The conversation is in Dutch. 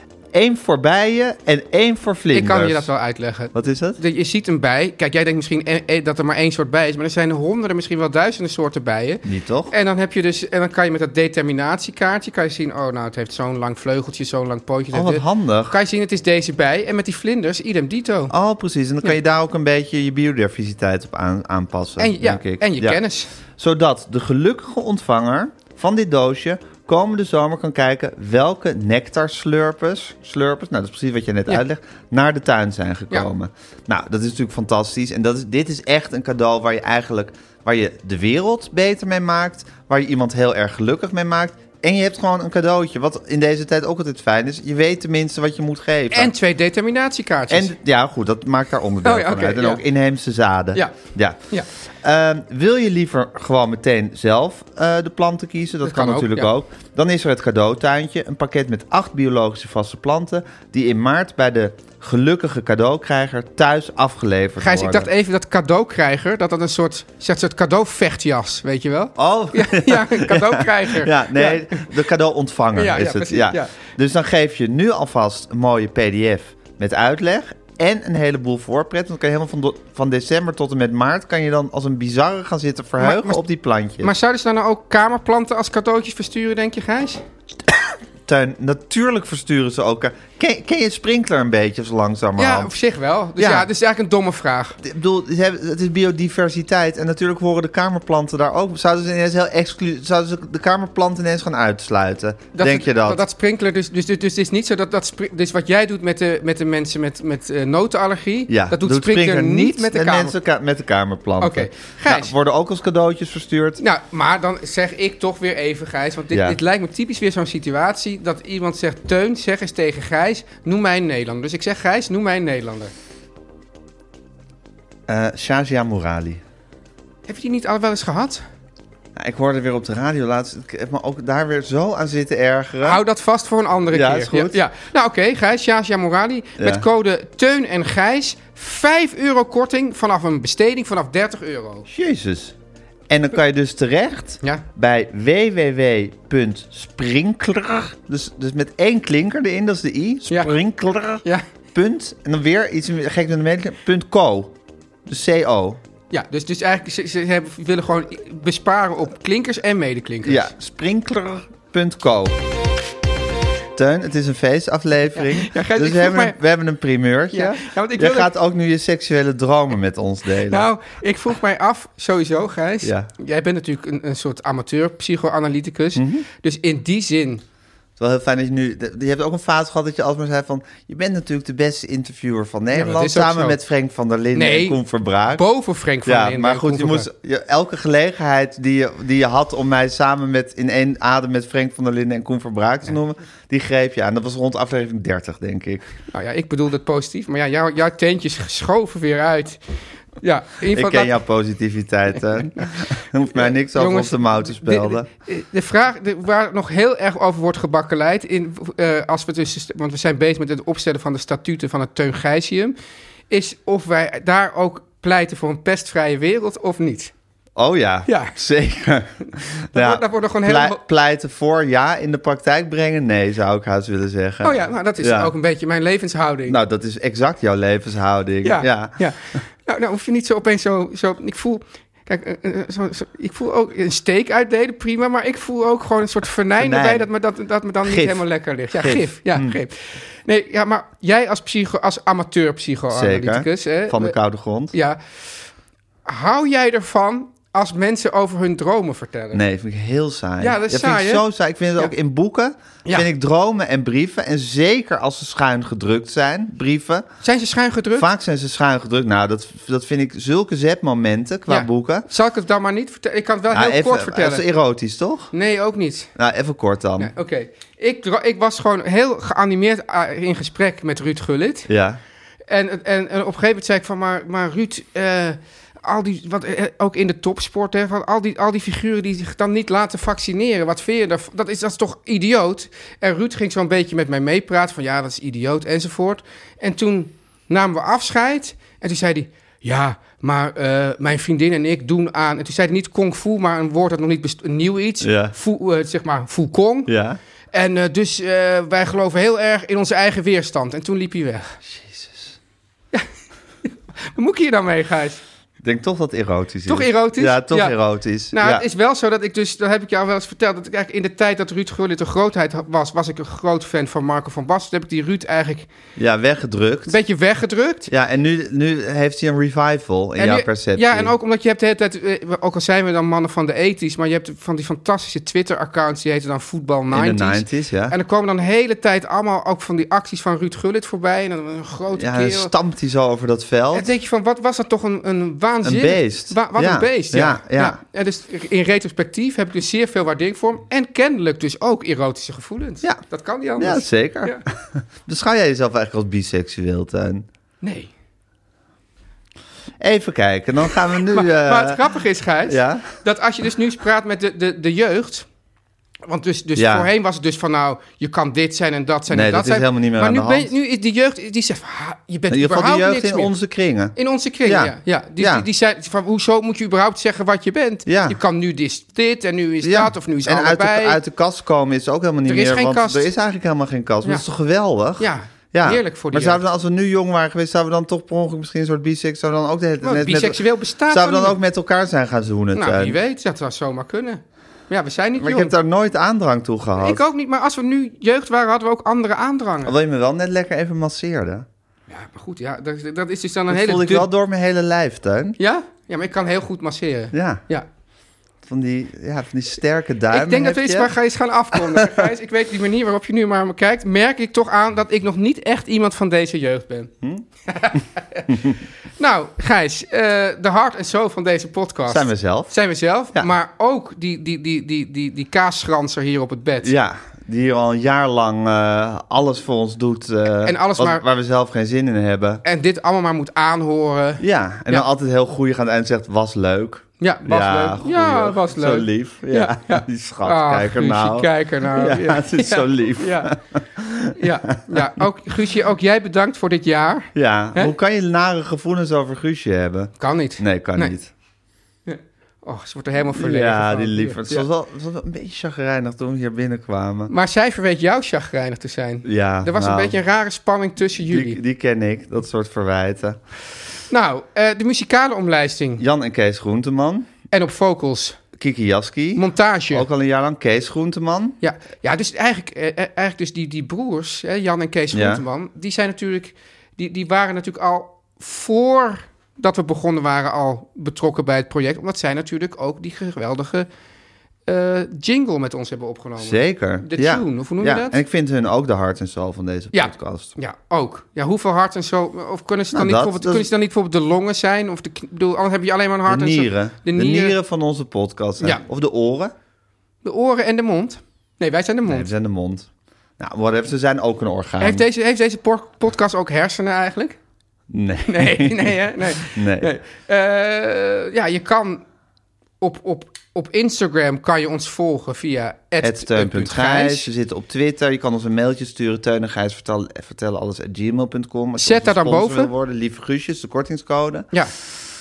Eén voor bijen en één voor Ik vlinders. kan je dat wel uitleggen. Wat is dat? Dat Je ziet een bij. Kijk, jij denkt misschien eh, eh, dat er maar één soort bij is. Maar er zijn honderden, misschien wel duizenden soorten bijen. Niet toch? En dan, heb je dus, en dan kan je met dat determinatiekaartje kan je zien... oh, nou, het heeft zo'n lang vleugeltje, zo'n lang pootje. Oh, dat- wat dat- handig. kan je zien, het is deze bij. En met die vlinders, idem dito. Oh, precies. En dan kan je daar ook een beetje je biodiversiteit op aan, aanpassen, en, ja, denk ik. en je Ja. kennis. Zodat de gelukkige ontvanger van dit doosje komende zomer kan kijken welke nectarslurpers, slurpers, nou dat is precies wat je net Ja. uitlegt, naar de tuin zijn gekomen. Nou, dat is natuurlijk fantastisch. En dat is, dit is echt een cadeau waar je eigenlijk waar je de wereld beter mee maakt, waar je iemand heel erg gelukkig mee maakt. En je hebt gewoon een cadeautje, wat in deze tijd ook altijd fijn is. Je weet tenminste wat je moet geven. En twee determinatiekaartjes. En ja, goed, dat maakt daar onderdeel Oh ja, van oké, uit. En ja. ook inheemse zaden. Ja. ja. Ja. Ehm, wil je liever gewoon meteen zelf eh, de planten kiezen? Dat, Dat kan, kan ook, natuurlijk ja. ook. Dan is er het cadeautuintje. Een pakket met acht biologische vaste planten. Die in maart bij de gelukkige cadeaukrijger thuis afgeleverd Gijs, ik worden. dacht e- even dat cadeaukrijger, dat dat een soort, zegt soort cadeauvechtjas, weet je wel? Oh, Ja, ja een cadeaukrijger. Ja, nee, de cadeauontvanger Ja, is ja, het. precies, ja. ja. Dus dan geef je nu alvast een mooie pdf met uitleg en een heleboel voorpret. Dan kan je helemaal van, do- van december tot en met maart... kan je dan als een bizarre gaan zitten verheugen Maar- maar- op die plantjes. Maar zouden ze dan nou ook kamerplanten als cadeautjes versturen, denk je, Gijs? Tuin, natuurlijk versturen ze elkaar. Ken, ken je het sprinkler een beetje zo langzamerhand? Ja, op zich wel. Dus Ja. ja, dit is eigenlijk een domme vraag. Ik bedoel, ze hebben- het is biodiversiteit en natuurlijk horen de kamerplanten daar ook. Zouden ze, ineens heel exclu- zouden ze de kamerplanten ineens gaan uitsluiten? Denk het- je dat? Dat sprinkelen, dus, dus, dus, dus het is niet zo dat, dat spri- dus wat jij doet met de, met de mensen met, met eh, notenallergie, Ja, dat doet, sprinkler, niet met de kamer. mensen ka- met de kamerplanten. Oké, Nou, Gijs. worden ook als cadeautjes verstuurd. Nou, maar dan zeg ik toch weer even, Gijs, want dit, Ja. dit lijkt me typisch weer zo'n situatie dat iemand zegt, Teun, zeg eens tegen Gijs, noem mij een Nederlander. Dus ik zeg, Gijs, noem mij een Nederlander. Eh Shazia Mourali. Heb je die niet al wel eens gehad? Nou, ik hoorde weer op de radio laatst. Ik heb me ook daar weer zo aan zitten ergeren. Hou dat vast voor een andere Ja, keer. is goed. Ja, ja. Nou oké, Gijs, Shazia Morali. Met code Teun en Gijs. 5 euro korting vanaf een besteding vanaf 30 euro. Jezus. En dan kan je dus terecht Ja. bij www.sprinkler. Dus, dus met één klinker erin, dat is de i. Ja. Sprinkler. Ja, Punt. En dan weer iets gek met de mededeling. Punt co. Dus co. ja dus, dus eigenlijk ze, ze hebben, willen gewoon i- besparen op klinkers en medeklinkers. Ja, sprinkler.co. Teun, het is een feestaflevering. Ja, Gijs, dus ik we vroeg hebben, mij- een, we hebben een primeurtje. Ja, ja, want ik Jij wil- gaat ook nu je seksuele dromen met ons delen. Nou, ik vroeg mij af, sowieso Gijs. Ja. Jij bent natuurlijk een, een soort amateur psychoanalyticus. Mhm. Dus in die zin, Het is wel heel fijn dat je nu... de- Je hebt ook een fase gehad dat je alsmaar zei van... Je bent natuurlijk de beste interviewer van dat Nederland. is ook samen zo. met Frank van der Linden Nee, en Koen Verbraak. boven Frank van Ja, Linden maar en goed, Koen je van moest, je- elke gelegenheid die je, die je had om mij samen met in één adem met Frank van der Linden en Koen Verbraak te noemen, die greep je aan. Dat was rond aflevering 30, denk ik. Braak. Nou ja, ik bedoel dat positief. Maar ja, jouw, jouw teentjes schoven weer uit. Ja, in ieder Ik geval... ken dat- jouw positiviteit. hè. Er hoeft mij niks over op Jongens, de mouw te spelden. De, de- de vraag de- waar nog heel erg over wordt gebakkeleid... In, eh, als we dus, want we zijn bezig met het opstellen van de statuten van het Teun Gijsium... is of wij daar ook pleiten voor een pestvrije wereld of niet. Oh ja, Ja. zeker. wordt- dat wordt nog gewoon Plei- helemaal- Pleiten voor ja, in de praktijk brengen? Nee, zou ik haast willen zeggen. Oh ja, nou, dat is Ja. ook een beetje mijn levenshouding. Nou, dat is exact jouw levenshouding. ja, ja. ja. Nou, nou hoef je niet zo opeens zo... zo ik voel... Kijk, eh, eh, zo, zo- ik voel ook een steek uitdelen, prima. Maar ik voel ook gewoon een soort vernijn Vernijn. erbij dat me, dat, dat me dan Gif. niet helemaal lekker ligt. Ja, Gif. Mm. gif. Ja, gif. Nee, ja, maar jij als, psycho, als amateur psychoanalyticus... Zeker. hè, Van de eh, koude grond. Ja. Hou jij ervan als mensen over hun dromen vertellen? Nee, vind ik heel saai. Ja, dat is vind saai, ik hè? zo saai. Ik vind het Ja. ook in boeken. Ja. Vind ik dromen en brieven. En zeker als ze schuin gedrukt zijn, brieven. Zijn ze schuin gedrukt? Vaak zijn ze schuin gedrukt. Nou, dat, dat vind ik zulke zetmomenten qua Ja. boeken. Zal ik het dan maar niet vertellen? Ik kan het wel Nou, heel even- kort Dat vertellen. is erotisch, toch? Nee, ook niet. Nou, even kort dan. Ja, Ja. Oké, ik, dro- ik was gewoon heel geanimeerd ah, in gesprek met Ruud Gullit. En, en, en op een gegeven moment zei ik van, maar, maar Ruud, eh, al die, wat, eh, ook in de topsport, hè, van al, die, al die figuren die zich dan niet laten vaccineren, wat vind je daarvan? Dat is, dat is toch idioot? En Ruud ging zo'n beetje met mij meepraten van, ja, dat is idioot enzovoort. En toen namen we afscheid en toen zei hij, ja, maar eh, mijn vriendin en ik doen aan... En toen zei hij niet kung fu, maar een woord dat nog niet best- een nieuw iets. Ja. Fu, eh, zeg maar, fu kong. Ja. En eh, dus eh, wij geloven heel erg in onze eigen weerstand. En toen liep hij weg. Jezus. Ja. Wat moet ik hier dan mee, Gijs? Ik denk toch dat het erotisch is. Toch erotisch? Ja, toch Ja. erotisch. Nou, ja. het is wel zo dat ik dus, dat heb ik jou wel eens verteld, dat ik eigenlijk in de tijd dat Ruud Gullit een grootheid ha- was, was ik een groot fan van Marco van Basten. Toen heb ik die Ruud eigenlijk ja, weggedrukt. een beetje weggedrukt. Ja, en nu, nu heeft hij een revival in En jouw nu- perceptie. Ja, en ook omdat je hebt de hele tijd, eh, ook al zijn we dan mannen van de ethisch, maar je hebt van die fantastische Twitter-accounts, die heten dan Voetbal 90s. in de 90s, ja. En er komen dan de hele tijd allemaal ook van die acties van Ruud Gullit voorbij. En dan een grote ja, dan kerel. stampt hij zo over dat veld. En dan denk je van, wat was dat toch een, een waanzinnig... Een beest. Wa- wat Ja, een beest, ja. ja, ja. En dus in retrospectief heb ik dus zeer veel waardering voor hem. En kennelijk dus ook erotische gevoelens. Ja. Dat kan niet Ja, anders. zeker. Ja. Beschouw jij jezelf eigenlijk als biseksueel, Tuin? Nee. Even kijken, dan gaan we nu... Maar, eh, maar het grappige is, Gijs, ja? dat als je dus nu praat met de, de, de jeugd... Want dus, dus Ja. voorheen was het dus van nou, je kan dit zijn en dat zijn Nee, en dat, dat is zijn. helemaal niet meer maar aan nu de ben- hand. nu is die jeugd, die zegt van, ha, je bent In ieder geval überhaupt de jeugd niks in meer. onze kringen. In onze kring, Ja. ja. ja. Die, Ja. Die, die zei van, hoezo moet je überhaupt zeggen wat je bent? Ja. Je kan nu dit, dit en nu is dat of nu is en uit de, allebei. uit de kast komen is ook helemaal niet Er is meer. geen want kast. er is eigenlijk helemaal geen kast. Maar Ja. dat is toch geweldig? Ja, Ja. heerlijk voor die Maar zouden we dan, als we nu jong waren geweest, zouden we dan toch per ongeluk misschien een soort biseksueel... Zouden we dan ook de hele Nou, net met- biseksueel bestaat Zouden we toch dan ook niet? met elkaar zijn gaan zoenen? Nou, Teun? wie weet, dat zou zomaar kunnen. Maar ja, we zijn niet Maar ik jong. heb daar nooit aandrang toe gehad. Ik ook niet, maar als we nu jeugd waren, hadden we ook andere aandrangen. Alhoewel je me wel net lekker even masseerde. Ja, maar goed, ja, dat, dat is dus dan een Dat hele... voelde ik dun- wel door mijn hele lijf, Teun. Ja? Ja, maar ik kan heel goed masseren. Ja, Ja. van die, ja, van die sterke duim. Ik denk dat we heb iets je. maar eens gaan afkondigen. Gijs, ik weet die manier waarop je nu maar me kijkt, merk ik toch aan dat ik nog niet echt iemand van deze jeugd ben. Hm? nou, Gijs, eh, de hart en zo van deze podcast Zijn we zelf. zijn we zelf, Ja. maar ook die, die, die, die, die, die kaasschranser hier op het bed. Ja, die hier al een jaar lang eh, alles voor ons doet. eh, En alles wat- maar- Waar we zelf geen zin in hebben. En dit allemaal maar moet aanhoren. Ja, en Ja. dan altijd heel goeie gaan eind zegt, was leuk. Ja, was leuk. Ja, goeie. was leuk. Zo lief. Ja, Ja, ja. die schat, Ah, kijk er Guusje, nou. kijk er nou. Ja, het is zo lief. Ja, ja, ja. Ook, Guusje, ook jij bedankt voor dit jaar. Ja, Hè? hoe kan je nare gevoelens over Guusje hebben? Kan niet. Nee, kan Nee. niet. Oh, ze wordt er helemaal verlegen ja, van. die lieverd. Ja. Ze was, wel, ze was wel een beetje chagrijnig toen we hier binnenkwamen. Maar zij verweet jou chagrijnig te zijn. Ja, er was nou, een beetje een rare spanning tussen jullie. Die, die ken ik, dat soort verwijten. Nou, eh, de muzikale omlijsting. Jan en Kees Groenteman. En op vocals. Kiki Jaski. Montage. Ook al een jaar lang Kees Groenteman. Ja. ja, dus eigenlijk, eh, eh, eigenlijk dus die, die broers, hè, Jan en Kees Ja. Groenteman... die zijn natuurlijk... Die, die waren natuurlijk al voor dat we begonnen waren al betrokken bij het project. Omdat zij natuurlijk ook die geweldige eh, jingle met ons hebben opgenomen. Zeker. De ja. tune, of hoe noem je ja. dat? En ik vind hun ook de hart en zal van deze Ja. podcast. Ja, ook. Ja, hoeveel hart en zo. Of kunnen ze Nou, dan, niet, dat- bijvoorbeeld, dat- kunnen ze dan niet bijvoorbeeld de longen zijn? Of de, knie- ik bedoel, anders heb je alleen maar een hart de en nieren. zo. De nieren. van onze podcast. zijn. Ja. Of de oren. De oren en de mond. Nee, wij zijn de mond. Nee, ze zijn de mond. Nou, whatever. Ze zijn ook een orgaan. heeft, deze, heeft deze por- podcast ook hersenen eigenlijk? Nee. Nee, nee, hè? Nee. Nee. Nee. Eh, ja, je kan op, op, op Instagram kan je ons volgen via Teun.gijs. @teun.gijs. We zitten op Twitter. Je kan ons een mailtje sturen. Teun en Gijs vertellen, vertellen alles at gmail.com. Als je Zet onze daar dan sponsor boven. wil Worden, lieve Guusjes, de kortingscode. Ja,